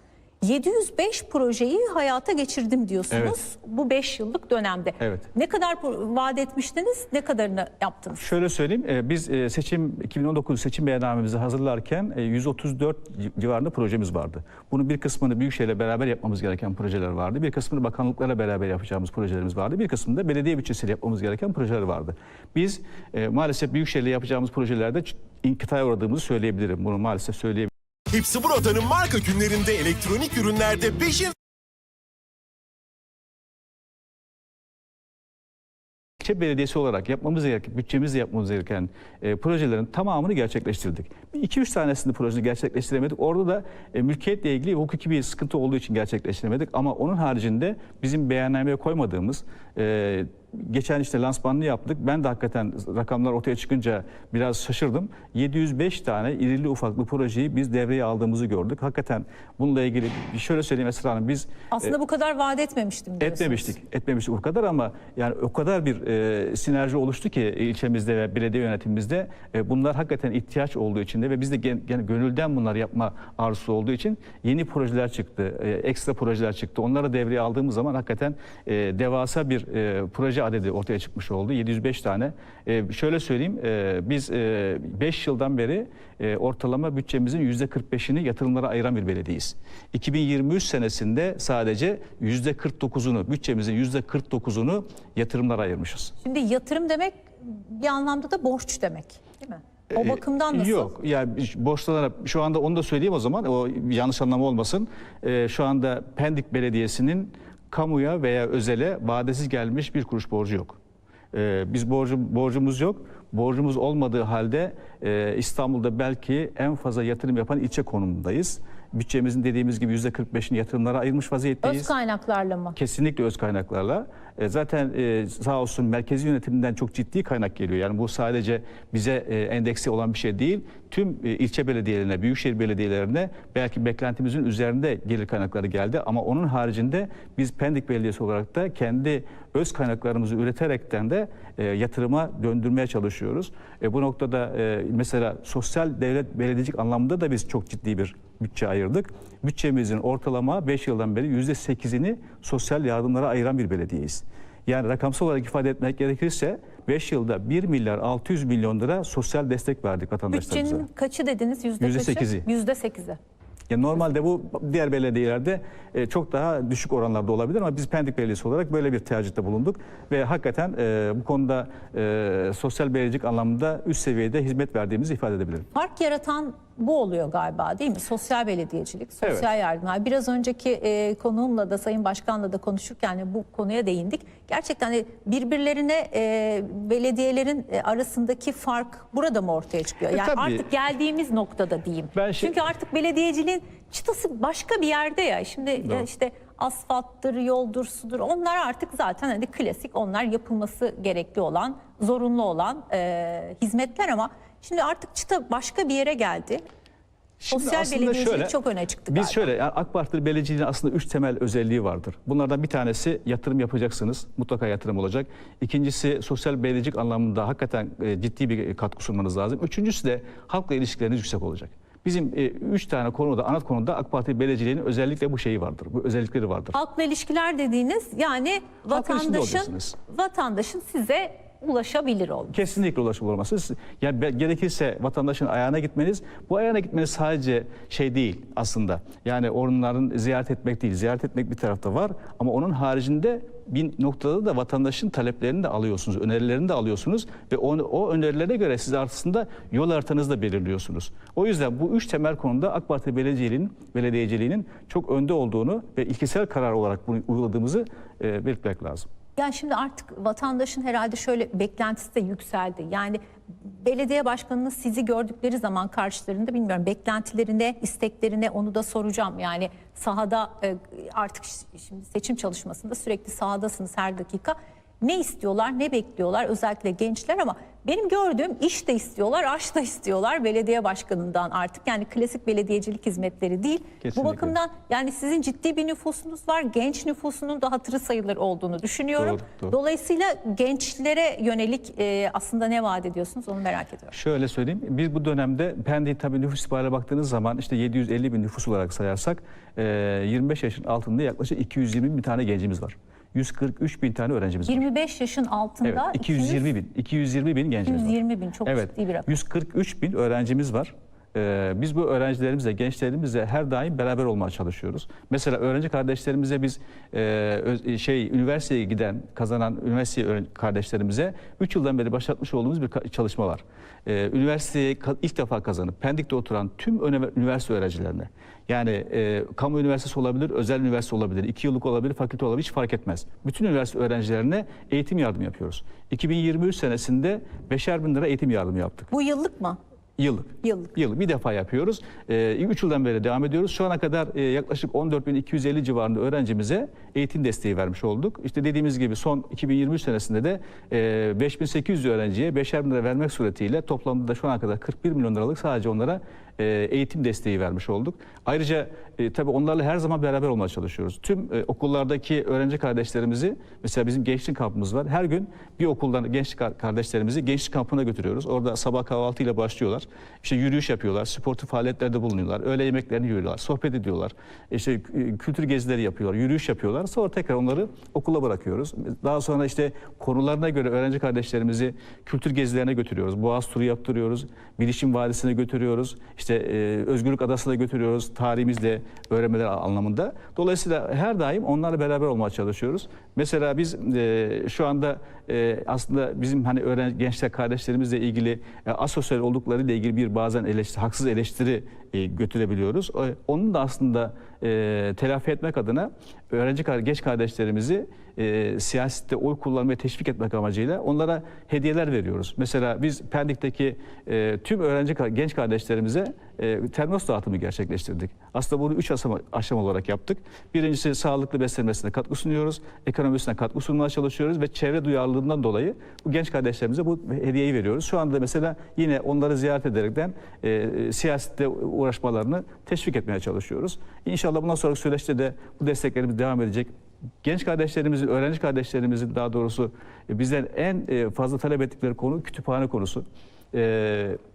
705 projeyi hayata geçirdim diyorsunuz Evet. bu 5 yıllık dönemde. Evet. Ne kadar pro- vaat etmiştiniz? Ne kadarını yaptınız? Şöyle söyleyeyim, e, biz e, seçim 2019 seçim beyannamemizi hazırlarken e, 134 civarında projemiz vardı. Bunun bir kısmını Büyükşehir'le beraber yapmamız gereken projeler vardı. Bir kısmını bakanlıklarla beraber yapacağımız projelerimiz vardı. Bir kısmını da belediye bütçesiyle yapmamız gereken projeler vardı. Biz e, maalesef Büyükşehir'le yapacağımız projelerde ç- uğradığımızı söyleyebilirim. Bunu maalesef söyleyebilirim. Hepsi buradanın marka günlerinde elektronik ürünlerde peşin İlçe belediyesi olarak yapmamız gereken, bütçemizle yapmamız gereken e, projelerin tamamını gerçekleştirdik. 2-3 tanesini projeni gerçekleştiremedik. Orada da e, mülkiyetle ilgili hukuki bir sıkıntı olduğu için gerçekleştiremedik. Ama onun haricinde bizim beyannameye koymadığımız, e, geçen işte lansmanını yaptık. Ben de hakikaten rakamlar ortaya çıkınca biraz şaşırdım. 705 tane irili ufaklı projeyi biz devreye aldığımızı gördük. Hakikaten bununla ilgili bir şöyle söyleyeyim Esra Hanım, biz Aslında bu kadar vaat etmemiştim diyorsunuz. Etmemiştik, etmemiştik o kadar ama yani o kadar bir e, sinerji oluştu ki ilçemizde ve belediye yönetimimizde e, bunlar hakikaten ihtiyaç olduğu için de ve biz de gen, gen- gönülden bunları yapma arzusu olduğu için yeni projeler çıktı, e, ekstra projeler çıktı. Onları devreye aldığımız zaman hakikaten e, devasa bir e, proje adedi ortaya çıkmış oldu. 705 tane. E, şöyle söyleyeyim, e, biz 5 yıldan beri e, ortalama bütçemizin %45'ini yatırımlara ayıran bir belediyeyiz. 2023 senesinde sadece %49'unu, bütçemizin %49'unu yatırımlara ayırmışız. Şimdi yatırım demek bir anlamda da borç demek değil mi? O Ee, bakımdan nasıl? Yok yani borçlanarak şu anda onu da söyleyeyim o zaman o yanlış anlama olmasın. Ee, şu anda Pendik Belediyesi'nin kamuya veya özele vadesiz gelmiş bir kuruş borcu yok. Ee, biz borcu, borcumuz yok. Borcumuz olmadığı halde e, İstanbul'da belki en fazla yatırım yapan ilçe konumundayız. Bütçemizin dediğimiz gibi %45'ini yatırımlara ayırmış vaziyetteyiz. Öz kaynaklarla mı? Kesinlikle öz kaynaklarla. E, zaten e, sağ olsun merkezi yönetimden çok ciddi kaynak geliyor. Yani bu sadece bize e, endeksi olan bir şey değil. Tüm e, ilçe belediyelerine, büyükşehir belediyelerine belki beklentimizin üzerinde gelir kaynakları geldi. Ama onun haricinde biz Pendik Belediyesi olarak da kendi öz kaynaklarımızı üreterekten de e, yatırıma döndürmeye çalışıyoruz. E, bu noktada e, mesela sosyal devlet belediyecilik anlamında da biz çok ciddi bir bütçe ayırdık. Bütçemizin ortalama 5 yıldan beri %8'ini sosyal yardımlara ayıran bir belediyeyiz. Yani rakamsal olarak ifade etmek gerekirse 5 yılda 1 milyar 600 milyon lira sosyal destek verdik vatandaşlarımıza. Bütçenin kaçı dediniz? Yüzde 8'i. %8'i. Ya normalde bu diğer belediyelerde e, çok daha düşük oranlarda olabilir ama biz Pendik Belediyesi olarak böyle bir tercihte bulunduk ve hakikaten e, bu konuda e, sosyal belediyecilik anlamında üst seviyede hizmet verdiğimizi ifade edebilirim. Fark yaratan bu oluyor galiba değil mi? Sosyal belediyecilik, sosyal evet. yardımlar. Biraz önceki e, konuğumla da Sayın Başkan'la da konuşurken de bu konuya değindik. Gerçekten birbirlerine e, belediyelerin e, arasındaki fark burada mı ortaya çıkıyor? E, yani e, artık geldiğimiz noktada diyeyim. Ben şey- Çünkü artık belediyeciliğin çıtası başka bir yerde ya. Şimdi ya Doğru. işte asfalttır, yoldur, sudur. Onlar artık zaten hani klasik onlar yapılması gerekli olan, zorunlu olan e, hizmetler ama şimdi artık çıta başka bir yere geldi. Şimdi Sosyal belediyecilik çok öne çıktı Biz galiba. şöyle yani AK Parti belediyeciliğinin aslında üç temel özelliği vardır. Bunlardan bir tanesi yatırım yapacaksınız. Mutlaka yatırım olacak. İkincisi sosyal belediyecilik anlamında hakikaten e, ciddi bir katkı sunmanız lazım. Üçüncüsü de halkla ilişkileriniz yüksek olacak. Bizim e, üç tane konuda, ana konuda AK Parti belediyeciliğinin özellikle bu şeyi vardır. Bu özellikleri vardır. Halkla ilişkiler dediğiniz yani vatandaşın vatandaşın size ulaşabilir olması. Kesinlikle ulaşım olması. Siz- Yani gerekirse vatandaşın ayağına gitmeniz, bu ayağına gitmeniz sadece şey değil aslında. Yani onların ziyaret etmek değil, ziyaret etmek bir tarafta var ama onun haricinde bir noktada da vatandaşın taleplerini de alıyorsunuz, önerilerini de alıyorsunuz ve o, o önerilere göre siz aslında yol haritanızı da belirliyorsunuz. O yüzden bu üç temel konuda AK Parti belediyeciliğinin, belediyeciliğinin çok önde olduğunu ve ilkesel karar olarak bunu uyguladığımızı e, belirtmek lazım. Yani şimdi artık vatandaşın herhalde şöyle beklentisi de yükseldi. Yani belediye başkanının sizi gördükleri zaman karşılarında bilmiyorum beklentilerine, isteklerine onu da soracağım. Yani sahada e, artık şimdi seçim çalışmasında sürekli sahadasınız her dakika. Ne istiyorlar, ne bekliyorlar özellikle gençler ama benim gördüğüm iş de istiyorlar, aş da istiyorlar belediye başkanından artık. Yani klasik belediyecilik hizmetleri değil. Kesinlikle. Bu bakımdan yani sizin ciddi bir nüfusunuz var. Genç nüfusunun da hatırı sayılır olduğunu düşünüyorum. Doğru, doğru. Dolayısıyla gençlere yönelik e, aslında ne vaat ediyorsunuz onu merak ediyorum. Şöyle söyleyeyim. Biz bu dönemde Pendik tabii nüfus itibariyle baktığınız zaman işte 750 bin nüfus olarak sayarsak e, 25 yaşın altında yaklaşık 220 bin tane gencimiz var. 143 bin tane öğrencimiz var. 25 yaşın altında Evet, 220 bin. 220 bin gencimiz var. 220 bin çok Evet, ciddi bir rakam. 143 bin öğrencimiz var. Ee, biz bu öğrencilerimizle, gençlerimizle her daim beraber olmaya çalışıyoruz. Mesela öğrenci kardeşlerimize biz e, öz- şey üniversiteye giden, kazanan üniversite kardeşlerimize 3 yıldan beri başlatmış olduğumuz bir çalışma var. Ee, üniversiteyi ilk defa kazanıp Pendik'te oturan tüm üniversite öğrencilerine yani e, kamu üniversitesi olabilir, özel üniversite olabilir, 2 yıllık olabilir, fakülte olabilir hiç fark etmez. Bütün üniversite öğrencilerine eğitim yardım yapıyoruz. 2023 senesinde 5'er bin lira eğitim yardımı yaptık. Bu yıllık mı? Yıllık. Yıllık. Yıllık bir defa yapıyoruz. 3 yıldan beri devam ediyoruz. Şu ana kadar e, yaklaşık 14.250 civarında öğrencimize eğitim desteği vermiş olduk. İşte dediğimiz gibi son 2023 senesinde de e, 5800 öğrenciye 5'er bin lira vermek suretiyle toplamda da şu ana kadar 41 milyon liralık sadece onlara e, eğitim desteği vermiş olduk. Ayrıca e, tabii onlarla her zaman beraber olmaya çalışıyoruz. Tüm e, okullardaki öğrenci kardeşlerimizi mesela bizim gençlik kampımız var. Her gün bir okuldan gençlik kar- kardeşlerimizi gençlik kampına götürüyoruz. Orada sabah kahvaltıyla başlıyorlar. İşte yürüyüş yapıyorlar, sportif faaliyetlerde bulunuyorlar. Öğle yemeklerini yiyorlar, sohbet ediyorlar. İşte e, kültür gezileri yapıyorlar, yürüyüş yapıyorlar. Sonra tekrar onları okula bırakıyoruz. Daha sonra işte konularına göre öğrenci kardeşlerimizi kültür gezilerine götürüyoruz. Boğaz turu yaptırıyoruz. Bilişim Vadisi'ne götürüyoruz. İşte e, Özgürlük Adası'na götürüyoruz. Tarihimizle öğrenmeler anlamında. Dolayısıyla her daim onlarla beraber olmaya çalışıyoruz. Mesela biz e, şu anda e, aslında bizim hani öğrenci gençler kardeşlerimizle ilgili e, asosyal olduklarıyla ilgili bir bazen eleştiri, haksız eleştiri e, götürebiliyoruz. E, Onun da aslında e, telafi etmek adına öğrenci genç kardeşlerimizi e, siyasette oy kullanmaya teşvik etmek amacıyla onlara hediyeler veriyoruz. Mesela biz Pendik'teki e, tüm öğrenci genç kardeşlerimize e, termos dağıtımı gerçekleştirdik. Aslında bunu üç aşama, aşama olarak yaptık. Birincisi sağlıklı beslenmesine katkı sunuyoruz, ekonomisine katkı sunmaya çalışıyoruz ve çevre duyarlılığından dolayı bu genç kardeşlerimize bu hediyeyi veriyoruz. Şu anda mesela yine onları ziyaret ederekten e, siyasette uğraşmalarını teşvik etmeye çalışıyoruz. İnşallah bundan sonraki süreçte de bu desteklerimiz devam edecek. Genç kardeşlerimizin, öğrenci kardeşlerimizin daha doğrusu e, bizden en e, fazla talep ettikleri konu kütüphane konusu. E,